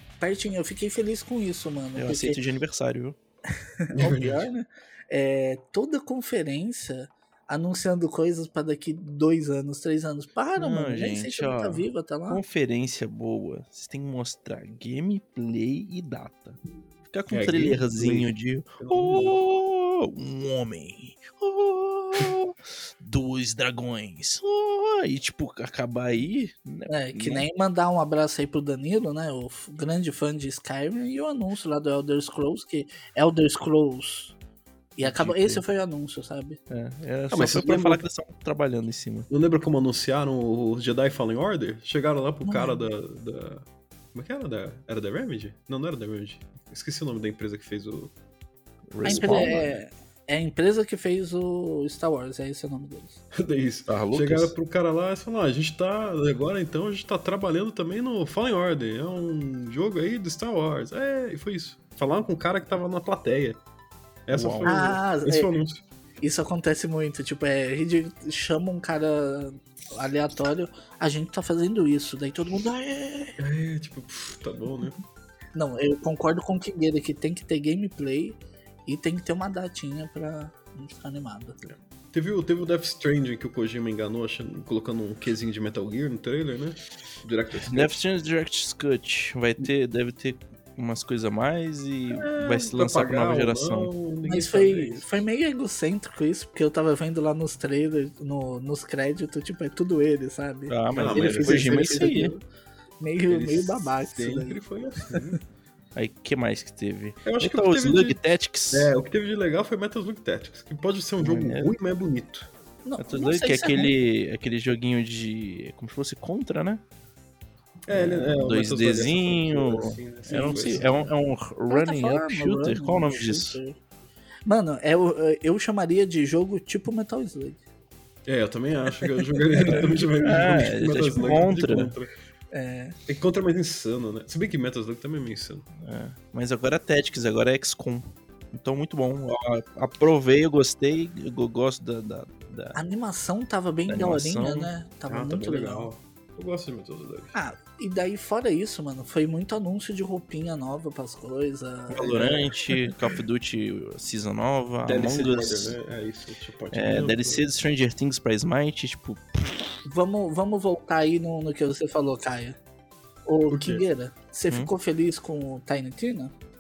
pertinho, eu fiquei feliz com isso, mano. Eu porque- aceito de aniversário, viu? é o pior, né? É, toda conferência anunciando coisas pra daqui dois anos, três anos. Para, Não, mano. nem sei gente, se ele ó. tá vivo até lá. Conferência boa. Vocês têm que mostrar gameplay e data. Ficar com É, um trailerzinho de. Oh, um homem. Oh, dois dragões. Oh, e tipo, acabar aí. né? É, que nem mandar um abraço aí pro Danilo, né? O f- grande fã de Skyrim, e o anúncio lá do Elder Scrolls, que Elder Scrolls. E acabou. Tipo- Esse foi o anúncio, sabe? É, era só Ah, mas foi vocês pra lembram- falar que eles estão trabalhando em cima. Não lembra como anunciaram o Jedi Fallen Order? Chegaram lá pro Não cara da, da- Como é que era? Da... Era da Remedy? Não, não era da Remedy. Esqueci o nome da empresa que fez o. A Respawn, empresa é, É a empresa que fez o Star Wars, é esse o nome deles. Daí isso. Ah, Lucas. Chegaram pro cara lá e falaram, ah, a gente tá, agora então, a gente tá trabalhando também no Fallen Order, é um jogo aí do Star Wars. É, e foi isso. Falaram com o cara que tava na plateia. Essa Uau. foi, Ah, esse é. foi o anúncio. Isso acontece muito, tipo, é, ridículo, chama um cara aleatório, a gente tá fazendo isso, daí todo mundo. "Aê!" É, tipo, pff, tá bom, né? Não, eu concordo com o Kigueira que tem que ter gameplay e tem que ter uma datinha pra gente ficar animado. Teve o, teve o Death Stranding que o Kojima enganou, achando- colocando um quesinho de Metal Gear no trailer, né? Director's Cut. Death Stranding Direct Cut vai ter, deve ter umas coisas a mais e vai se Pra lançar pra pagar nova ou geração. não, ninguém Mas sabe foi, ainda. foi meio egocêntrico isso, porque eu tava vendo lá nos trailers, no, nos créditos, tipo, é tudo ele, sabe? Ah, mas Ah, ele fez mas depois Kojima é ele isso fez aí. aquilo. Meio, Ele é meio babaca isso daí. Sempre foi assim. Aí que mais que teve? Eu acho que Metal o que, teve Slug de, Então, Tactics. é, o que teve de legal foi Metal Slug Tactics, que pode ser um jogo Maneiro. ruim, mas é bonito. Não, Metal não Slug, sei que é se é ruim. aquele, aquele joguinho de. como se fosse contra, né? É, ele é o Metal Slug é essa 2Dzinho, cultura, assim, né? Eu não Sim, sei, coisa. é um, é um running up Plataforma, né? shooter. running Qual o nome up disso? shooter. Mano, é o- eu chamaria de jogo tipo Metal Slug. É, eu também acho que eu jogaria eu também jogaria Ah, jogos de é tipo de Contra. É, É que Contra é mais insano, né? Se bem que Metal Slug também é meio insano. É, Mas agora é Tactics, agora é XCOM. Então, muito bom. A- Aprovei, eu gostei, eu go- gosto da. da- da- a animação tava bem A daorinha, animação- né? Tava Ah, tá muito bem legal. Eu gosto de Metal Slug. Ah, e daí fora isso, mano, foi muito anúncio de roupinha nova pras coisas. É, Valorant, Call of Duty Season Nova, DLC Among Us, Order, tá né? É isso, tipo, é, tipo, DLC do Stranger Things pra Smite, tipo, Vamos, vamos voltar aí no, no que você falou, Caio. Ô, O quê? Kigueira, você Hum? ficou feliz com o Tiny Tina?